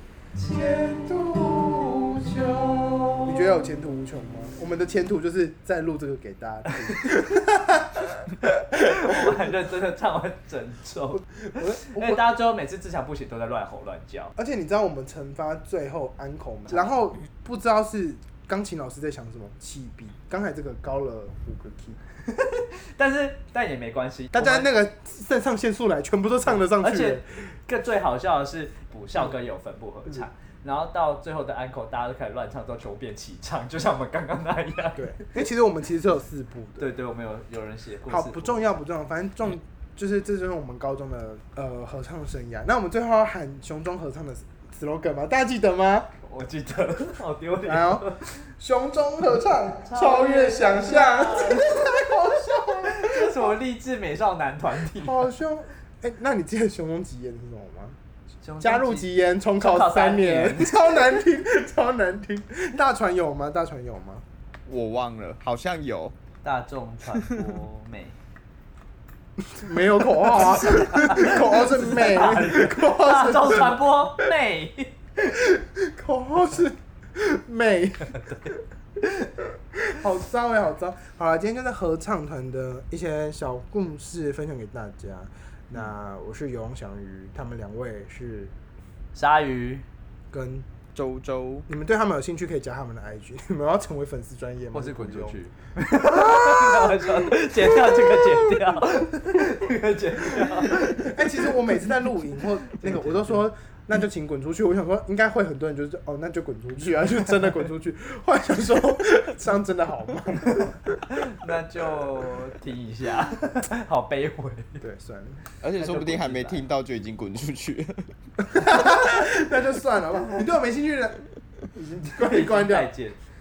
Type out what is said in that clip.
前途无穷。你觉得有前途无穷吗？我们的前途就是在录这个给大家听。我很认真的唱完整首，我我因为大家最后每次自强不息都在乱吼乱叫。而且你知道我们惩罚最后安口吗？然后不知道是钢琴老师在想什么气笔，刚才这个高了五个 key，但是但也没关系，大家我们那个肾上腺素来，全部都唱得上而去了且。更最好笑的是补校歌有分部合唱，嗯然后到最后的安 n 大家都开始乱唱，之后全部变齐唱，就像我们刚刚那样。对，因为其实我们其实是有四部的。对对，我们有有人写过。好，不重要不重要，反正重就是这就是我们高中的呃合唱生涯。那我们最后要喊雄中合唱的 slogan 吗？大家记得吗？我记得，好丢脸。来 哦，雄中合唱，超越想象，真的太好笑了。这是什么励志美少男团体？ 好凶！哎、那你记得熊中吉言是什么吗？兄弟 加入集吉言重考三年， 超难听，超难听。大船有吗？大船有吗？我忘了，好像有。大众传播 美，没有口号 啊，口号是美，口号大是众传播美，口号是美。好糟哎、好糟！好了，今天就是合唱团的一些小故事分享给大家。那我是游翔宇，他们两位是鲨 鱼 跟周周，你们对他们有兴趣，可以加他们的 IG。你 们要成为粉丝专业吗？或是滚不出用去。剪掉这个，剪掉， 这个剪掉。哎、其实我每次在录影 或那个，我都说那就请滚出去。我想说，应该会很多人就是哦，那就滚出去啊，就真的滚出去。后来想说，这样真的好吗？那就听一下， 好卑微。对，算了，而且说不定还没听到就已经滚出去了。 那就算了吧。你对我没兴趣的， 已经关关掉再，见，